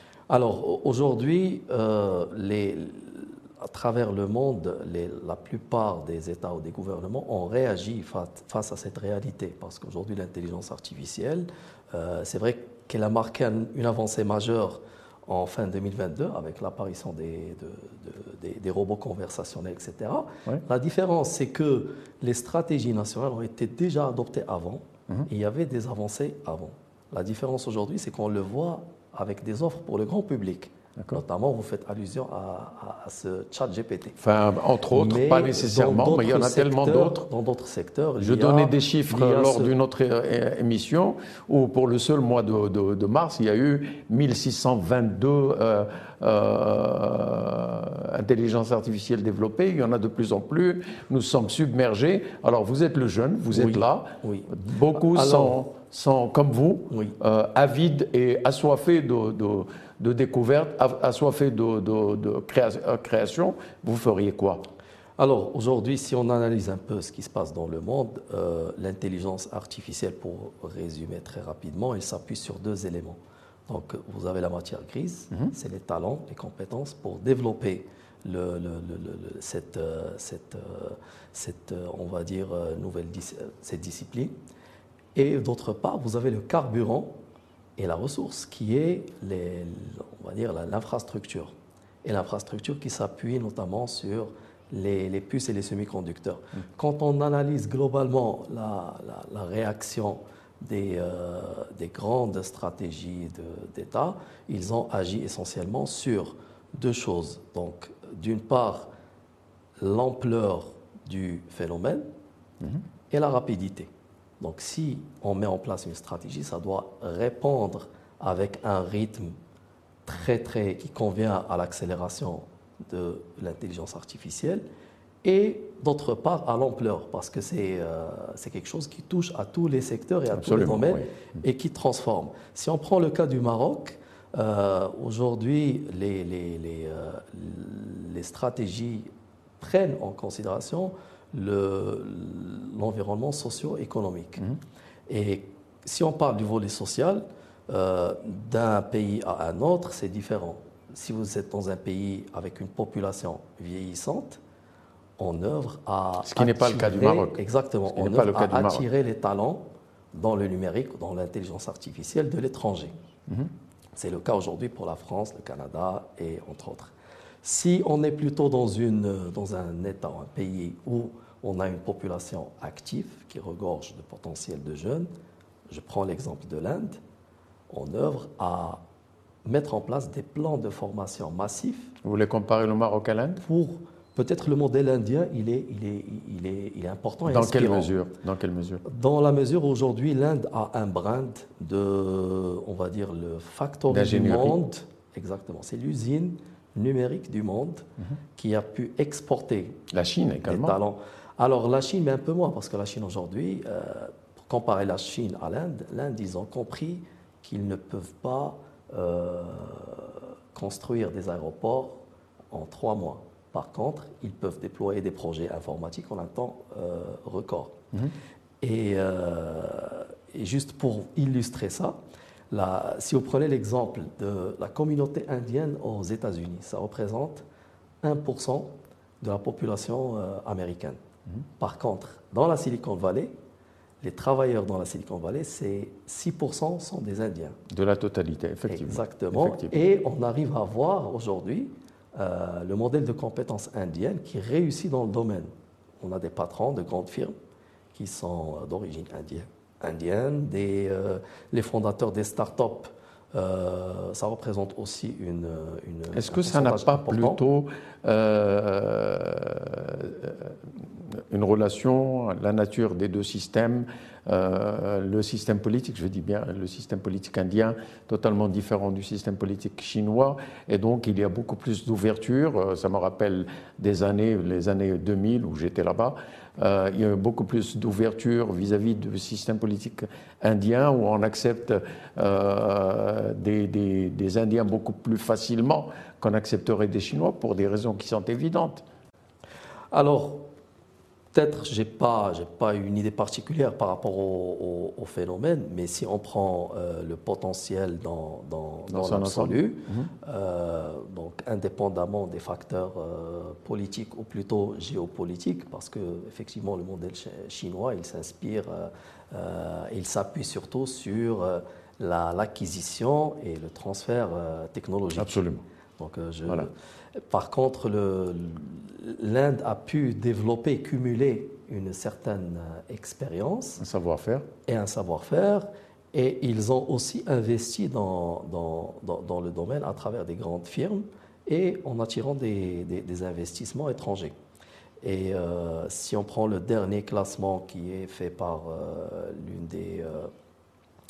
Alors au- aujourd'hui, euh, les- à travers le monde, les- la plupart des États ou des gouvernements ont réagi fa- face à cette réalité. Parce qu'aujourd'hui, l'intelligence artificielle, euh, c'est vrai qu'elle a marqué un- une avancée majeure en fin 2022 avec l'apparition des, de- de- des- des robots conversationnels, etc. Ouais. La différence, c'est que les stratégies nationales ont été déjà adoptées avant Mhm. et il y avait des avancées avant. La différence aujourd'hui, c'est qu'on le voit avec des offres pour le grand public. Notamment, vous faites allusion à, à- à ce chat GPT. Enfin, entre autres, Mais pas nécessairement, mais il y en a tellement d'autres. Dans d'autres secteurs, Je a- donnais des chiffres lors ce- d'une autre émission où pour le seul mois de, de- de mars, il y a eu 1622 euh, euh, intelligences artificielles développées. Il y en a de plus en plus. Nous sommes submergés. Alors vous êtes le jeune, vous êtes Oui. là. Oui. Beaucoup Alors- sont, sont comme vous, Oui. euh, avides et assoiffés de, de- de découverte, assoiffé de, de, de création, vous feriez quoi? Alors aujourd'hui, si on analyse un peu ce qui se passe dans le monde, euh, l'intelligence artificielle, pour résumer très rapidement, elle s'appuie sur deux éléments. Donc vous avez la matière grise, mhm. c'est les talents, les compétences pour développer le, cette, euh, cette, euh, cette, on va dire, nouvelle cette discipline. Et d'autre part, vous avez le carburant et la ressource qui est, les, on va dire, l'infrastructure. Et l'infrastructure qui s'appuie notamment sur les, puces et les semi-conducteurs. Mm. Quand on analyse globalement la, réaction euh, des, grandes stratégies d'État, ils ont agi essentiellement sur deux choses. Donc, d'une part, l'ampleur du phénomène mm-hmm. et la rapidité. Donc, si on met en place une stratégie, ça doit répondre avec un rythme très, très, qui convient à l'accélération de l'intelligence artificielle et d'autre part à l'ampleur, parce que c'est euh, quelque chose qui touche à tous les secteurs et à tous les domaines et qui transforme. Si on prend le cas du Maroc, euh, aujourd'hui, les, les, les, euh, les, stratégies prennent en considération l'environnement socio-économique. Mhm. Et si on parle du volet social, d'un pays à un autre, c'est différent si vous êtes dans un pays avec une population vieillissante, on œuvre à. Ce qui n'est pas le cas du Maroc. Exactement. On œuvre à attirer les talents dans le numérique, dans l'intelligence artificielle de l'étranger. Mhm. C'est le cas aujourd'hui pour la France, le Canada et entre autres. Si on est plutôt dans, une, dans un État, un pays où on a une population active qui regorge de potentiel de jeunes, je prends l'exemple de l'Inde, on œuvre à mettre en place des plans de formation massifs. Vous voulez comparer le Maroc à l'Inde? Pour peut-être le modèle indien, il est, il est, il est, il est important et Dans quelle mesure? Dans quelle mesure? Dans la mesure où aujourd'hui l'Inde a un brand de, on va dire le facteur du monde. Exactement, c'est l'usine numérique du monde mhm. qui a pu exporter. La Chine également. Des talents. Alors la Chine, mais un peu moins parce que la Chine aujourd'hui, euh, pour comparer la Chine à l'Inde, l'Inde ils ont compris qu'ils ne peuvent pas euh, construire des aéroports en trois mois. Par contre, ils peuvent déployer des projets informatiques en un temps euh, record. Mhm. Et, juste pour illustrer ça, si vous prenez l'exemple de la communauté indienne aux États-Unis, ça représente 1% de la population américaine. Mhm. Par contre, dans la Silicon Valley, les travailleurs dans la Silicon Valley, c'est 6% sont des Indiens. De la totalité, effectivement. Exactement. Et on arrive à voir aujourd'hui euh, le modèle de compétences indienne qui réussit dans le domaine. On a des patrons de grandes firmes qui sont euh, d'origine indienne, indienne des, euh, les fondateurs des startups euh, ça représente aussi une. une Est-ce que ça n'a pas plutôt euh, une relation, la nature des deux systèmes, euh, le système politique, je dis bien le système politique indien, totalement différent du système politique chinois, et donc il y a beaucoup plus d'ouverture. Ça me rappelle des années, les années 2000 où j'étais là-bas. Euh, il y a beaucoup plus d'ouverture vis-à-vis du système politique indien où on accepte euh, des, des, Indiens beaucoup plus facilement qu'on accepterait des Chinois pour des raisons qui sont évidentes. Alors, Peut-être je n'ai pas, pas une idée particulière par rapport au, phénomène, mais si on prend euh, le potentiel dans, dans, l'absolu, mhm. euh, donc indépendamment des facteurs euh, politiques ou plutôt géopolitiques, parce que effectivement le modèle chinois, il s'inspire, il s'appuie surtout sur l'acquisition et le transfert technologique. Absolument. Donc, je, Par contre, l'Inde a pu développer, cumuler une certaine euh, expérience. Un savoir-faire. Et un savoir-faire. Et ils ont aussi investi dans, dans, dans, le domaine à travers des grandes firmes et en attirant des, des, investissements étrangers. Et euh, si on prend le dernier classement qui est fait par euh, l'une des,